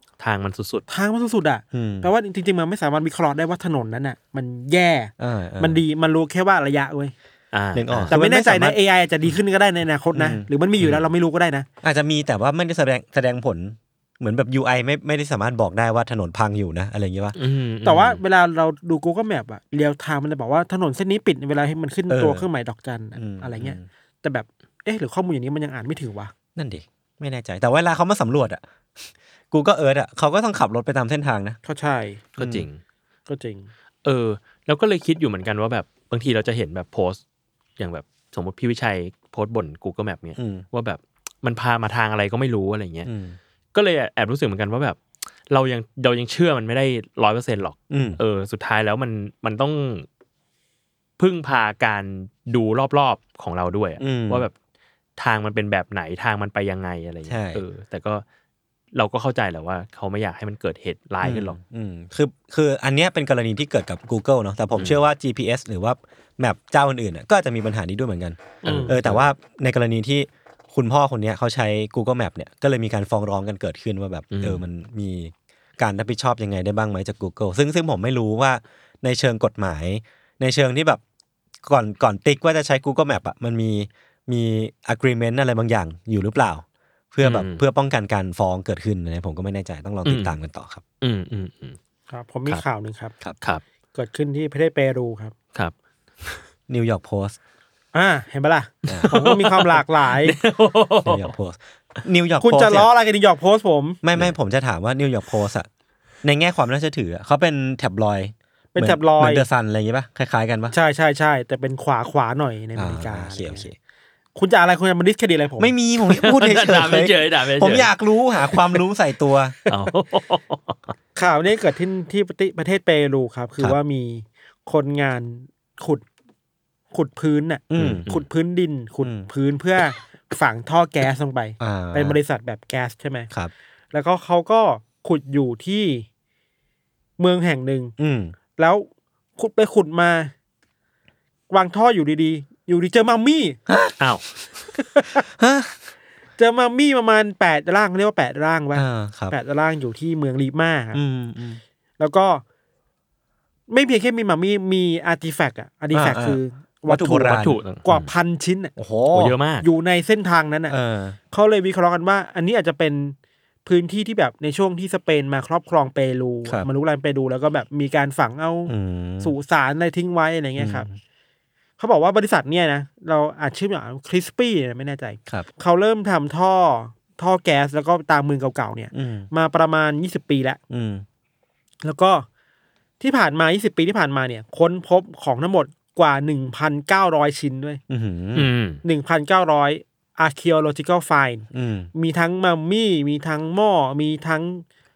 ทางมันสุด ทางมันสุดๆอ่ะ อืม แปลว่าจริงๆมันไม่สามารถวิเคราะห์ได้ว่าถนนนั้นอ่ะ มันแย่ อ่าอ่า มันดีมันรู้แค่ว่าระยะเว้ย ๆ อ่า นึกออก แต่ คือมัน ไม่แน่ใจ ไม่สามาร นะ ถ AI อาจจะดีขึ้นก็ได้ในอนาคตนะ อืม หรือมันมีอยู่แล้วเราไม่รู้ก็ได้นะ อาจจะมีแต่ว่าไม่ได้แสดงแสดงผลเหมือนแบบ UI ไม่ไม่ได้สามารถบอกได้ว่าถนนพังอยู่นะ อะไรอย่างเงี้ยป่ะ อืมอืม แต่ว่าเวลาเราดู Google Map อะเรียวไทม์มันจะบอกว่าถนนเส้นนี้ปิดเวลาให้มันขึ้น เออ ตัวเครื่องหมายดอกจันอะ ม อะไรเงี้ย ม แต่แบบ เอ๊ะ หรือข้อมูลอย่างนี้มันยังอ่านไม่ถึงวะ นั่นดิ ไม่แน่ใจ แต่เวลาเขามาสำรวจอ่ะ กูก็เอิร์ดอ่ะเขาก็ต้องขับรถไปตามเส้นทางนะ ก็ใช่ ก็จริง ก็จริง เออ แล้วก็เลยคิดอยู่เหมือนกันว่าแบบบางทีเราจะเห็นแบบโพสต์ อย่างแบบสมมติพี่วิชัยโพสต์บน Google Map เนี่ย อืม ว่าแบบมันพามาทางอะไรก็ไม่รู้อะไรเงี้ย อืม ก็เลยแอบรู้สึกเหมือนกันว่าแบบ เรายังเรายังเชื่อมันไม่ได้ร้อยเปอร์เซ็นหรอก อืม เออ สุดท้ายแล้วมันมันต้อง พึ่งพาการดูรอบๆของเราด้วยอะ อืม ว่าแบบทางมันเป็นแบบไหนทางมันไปยังไงอะไร ใช่ เงี้ยเออ แต่ก็เราก็เข้าใจแหละว่า เขาไม่อยากให้มันเกิดเหตุร้ายขึ้นหรอก อืมคือคืออันเนี้ยเป็นกรณีที่เกิดกับ Google เนาะแต่ผม อืม เชื่อว่า GPS หรือว่าแมปเจ้าอื่นๆน่ะก็อาจจะมีปัญหานี้ด้วยเหมือนกัน เออ เออแต่ว่าในกรณีที่คุณพ่อคนเนี้ยเขาใช้ Google Map เนี่ยก็เลยมีการฟ้องร้องกันเกิดขึ้นว่าแบบเออมันมีการรับผิดชอบยังไงได้บ้างไหมจาก Google ซึ่งซึ่งผมไม่รู้ว่าในเชิงกฎหมาย ในเชิงที่แบบก่อนก่อนติ๊กว่าจะใช้ Google Map อะมันมีมี agreement อะไรบางอย่างอยู่หรือเปล่า เพื่อแบบ อืม เพื่อป้องกันการฟ้องเกิดขึ้นนะผมก็ไม่แน่ใจต้องลองติดตามกันต่อครับ อืมอืมอืม ครับ ผมมีข่าวหนึ่งครับ ครับ เกิดขึ้นที่ประเทศเปรูครับ ครับ นิวยอร์กโพสต์ อ่า เห็นปะล่ะผมก็มีความหลากหลาย นิวยอร์กโพสต์นิวยอร์ก คุณ โพส จะ ต์ ล้ออะไรกันนิวยอร์กโพสต์ผม ไม่ไม่ผมจะถามว่านิวยอร์กโพสต์อะในแง่ความน่าเชื่อถืออะเขาเป็นแท็บลอยด์ เป็น หมือ แท็บลอยด์ เหมือนเดอะซันอะไรอย่างงี้ป่ะคล้ายๆกันป่ะ ใช่ใช่ใช่แต่เป็นขวาขวาหน่อยในอเมริกา อ่โอเคโอเค คุณจะอะไรคุณจะมาดิสเครดิตอะไรผม ไม่มีผมพูดเฉย ด่าไม่เฉยด่าไม่เฉย ผมอยากรู้หาความรู้ใส่ตัว เอา ข่าวนี้เกิดที่ที่ประเทศประเทศเปรูครับ คื ค อ รับ ว่ามีคนงานขุดขุดพื้นน่ะ อืม ขุดพื้นดิน ขุด อืม พื้นเพื่อฝังท่อแก๊สลงไป อ่า เป็นบริษัทแบบแก๊สใช่ไหม ครับ แล้วก็เขาก็ขุดอยู่ที่เมืองแห่งหนึ่ง อืม แล้วขุดไปขุดมา วางท่ออยู่ดีๆ อยู่ดีเจอมัมมี่ อ้าว เจอมัมมี่ประมาณแปดร่างเรียกว่าแปดร่างป่ะ อ่าครับ แปดร่างอยู่ที่เมืองลีมาครับ อืมอืม แล้วก็ ไม่เพียงแค่มีมัมมี่มีอาร์ติแฟกต์อะอาร์ติแฟกต์ อ่าๆ คือ วั วั ต ต ถุ ถุ โบราณ วัตถุ กว่าพันชิ้นอะ โอ้โห โอ้เยอะมาก อยู่ในเส้นทางนั้นอะ เออ เขาเลยวิเคราะห์กันว่า อันนี้อาจจะเป็นพื้นที่ที่แบบในช่วงที่สเปนมาครอบครองเปรู ครับ มารุกรานเปรูแล้วก็แบบมีการฝังเอา อืม สุสานอะไรทิ้งไว้อะไรเงี้ยครับ อืม เขาบอกว่าบริษัทเนี่ยนะ เราอาจชื่ออย่างคริสปี้ไม่แน่ใจ ครับ เขาเริ่มทำท่อท่อแก๊สแล้วก็ตามเมืองเก่าๆเนี่ย อืม มาประมาณ 20 ปีแล้ว อืม แล้วก็ที่ผ่านมา 20 ปีที่ผ่านมาเนี่ย ค้นพบของทั้งหมดกว่า 1,900 ชิ้นด้วย อืม อืม 1,900 archaeological find อืม มีทั้งมัมมี่ มีทั้งหม้อมีทั้ง